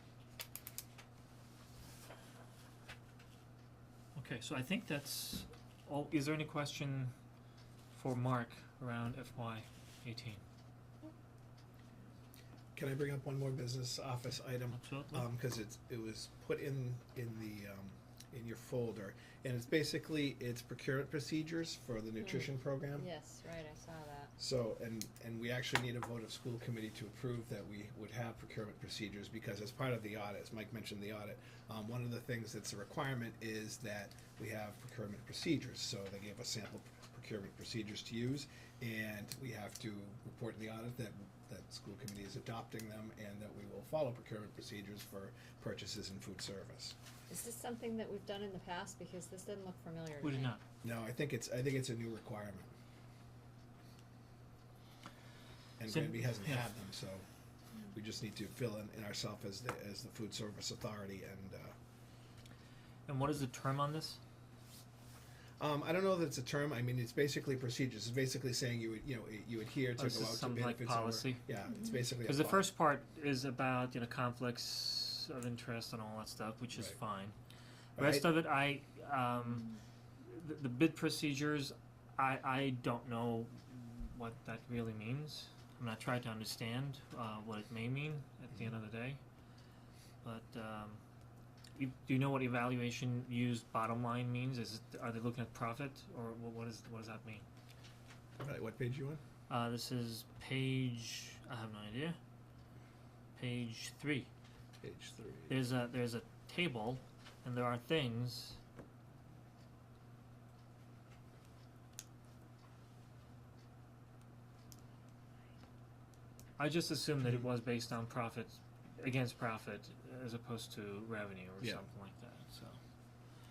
Okay, so I think that's all, is there any question for Mark around FY eighteen? Can I bring up one more business office item? Absolutely. Um, cause it's, it was put in, in the, um, in your folder, and it's basically, it's procurement procedures for the nutrition program. Yes, right, I saw that. So, and, and we actually need a vote of school committee to approve that we would have procurement procedures, because as part of the audit, as Mike mentioned the audit, um, one of the things that's a requirement is that we have procurement procedures, so they gave us sample procurement procedures to use, and we have to report in the audit that, that school committee is adopting them, and that we will follow procurement procedures for purchases in food service. Is this something that we've done in the past? Because this doesn't look familiar to We me. did not. No, I think it's, I think it's a new requirement. And So- Granby hasn't yeah. had them, so we just need to fill in, in ourselves as the, as the food service authority and, uh, And what is the term on this? um, I don't know that it's a term, I mean, it's basically procedures, it's basically saying you, would- you know, you adhere to Oh, go out this to is bid if it's over. something like policy? Yeah, it's basically a Because the pol- first part is about, you know, conflicts of interest and all that stuff, which is Right. fine. But Rest I- of it, I, um, the, the bid procedures, I, I don't know what that really means. I'm not trying to understand, uh, what it may mean at the end of the day. But, um, you, do you know what evaluation used bottom line means? Is it, are they looking at profit or what, what is, what does that mean? Right, what page you on? Uh, this is page. I have no idea. Page three. Page three. There's a there's a table, and there are things. I just assumed that it was based on profit, against profit, as opposed to revenue or Yeah. something like that. So.